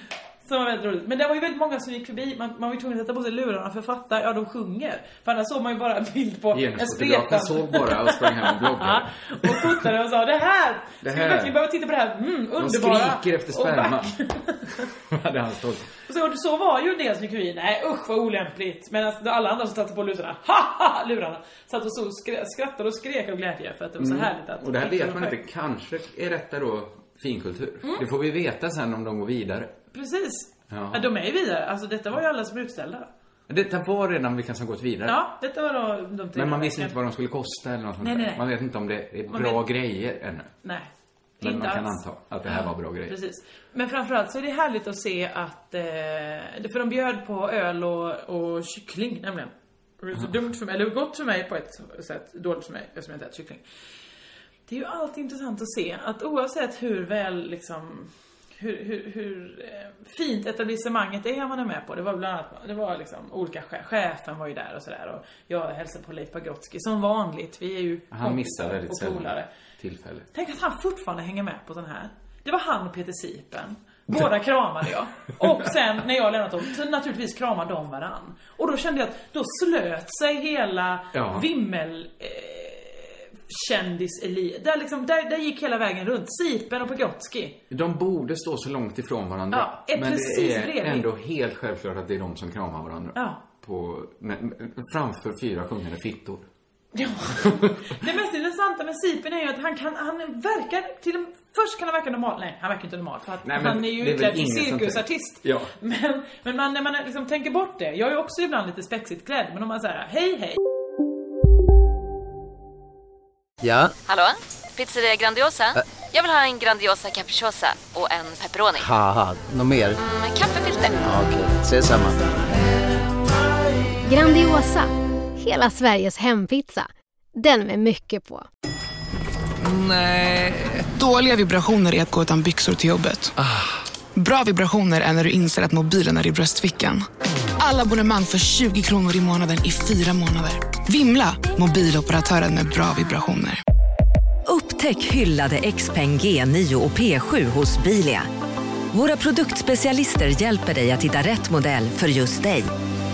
Som var väldigt roligt. Men det var ju väldigt många som gick förbi, man, man var ju tvungen att sätta på sig lurarna för att fatta, ja de sjunger. För annars såg man ju bara en bild på en Genusfotografen spretan. såg bara och sprang hem och Ja, bloggade. och fotade och sa det här! Det Ska vi här. verkligen behöva titta på det här? Mm, De underbara! skriker efter och sperman. vackra." hade han stått. Och Så, och så var ju en del som gick förbi, nej usch vad olämpligt. Medan alla andra som satte på lurarna, haha lurarna. Satt och så skra- skrattade och skrek av glädje för att det var så härligt att... Mm. Och det här vet man inte. Kanske är detta då finkultur. Mm. Det får vi veta sen om de går vidare. Precis. Ja. Ja. de är ju vidare, alltså detta var ju alla som är utställda. Detta var redan vilka som gått vidare. Ja, detta var då de tre. Men man visste inte vad de skulle kosta eller något sånt Nej, där. nej, nej. Man vet inte om det är Man bra vet- grejer ännu. Nej. Men inte man kan alls. anta att det här var bra grejer. Precis. Men framförallt så är det härligt att se att... Eh, för de bjöd på öl och, och kyckling nämligen. Det är så dumt för mig, eller gott för mig på ett sätt, dåligt för mig eftersom jag inte äter kyckling. Det är ju alltid intressant att se att oavsett hur väl liksom hur, hur, hur eh, fint etablissemanget är man är med på. Det var bland annat, det var liksom olika chefer, chefen var ju där och sådär och jag hälsade på Leif Pagrotsky som vanligt. Vi är ju Han missar kompisar väldigt och sällan polare. tillfälle. Tänk att han fortfarande hänger med på den här. Det var han och Peter Sipen. Båda kramade jag. Och sen när jag lämnat dem, så naturligtvis kramade de varann. Och då kände jag att då slöt sig hela Ja. vimmel... Eh, kändis där, liksom, där, där gick hela vägen runt. Sipen och Pagrotsky. De borde stå så långt ifrån varandra. Ja, är men precis det är bredvid. ändå helt självklart att det är de som kramar varandra. Ja. På, men- framför fyra sjungande fittor. Ja. Det mest intressanta med Sipen är ju att han kan, han verkar, till först kan han verka normal, nej han verkar inte normal för att Nej, men han är det ju är väl utklädd till ingen som tänker- cirkusartist. Ja. Men, men man, när man liksom tänker bort det, jag är ju också ibland lite spexigt klädd, men om man säger hej hej. Ja, Hallå? Pizzeria Grandiosa? Jag vill ha en Grandiosa capriciosa och en pepperoni. Mm, haha, något mer? Med kaffefilter. Ja, Okej, ses samma. Grandiosa, Hela Sveriges hempizza. Den med mycket på. Nej. Dåliga vibrationer är att gå utan byxor till jobbet. Bra vibrationer är när du inser att mobilen är i bröstfickan. Alla abonnemang för 20 kronor i månaden i fyra månader. Vimla! Mobiloperatören med bra vibrationer. Upptäck hyllade XPeng G9 och P7 hos Bilia. Våra produktspecialister hjälper dig att hitta rätt modell för just dig.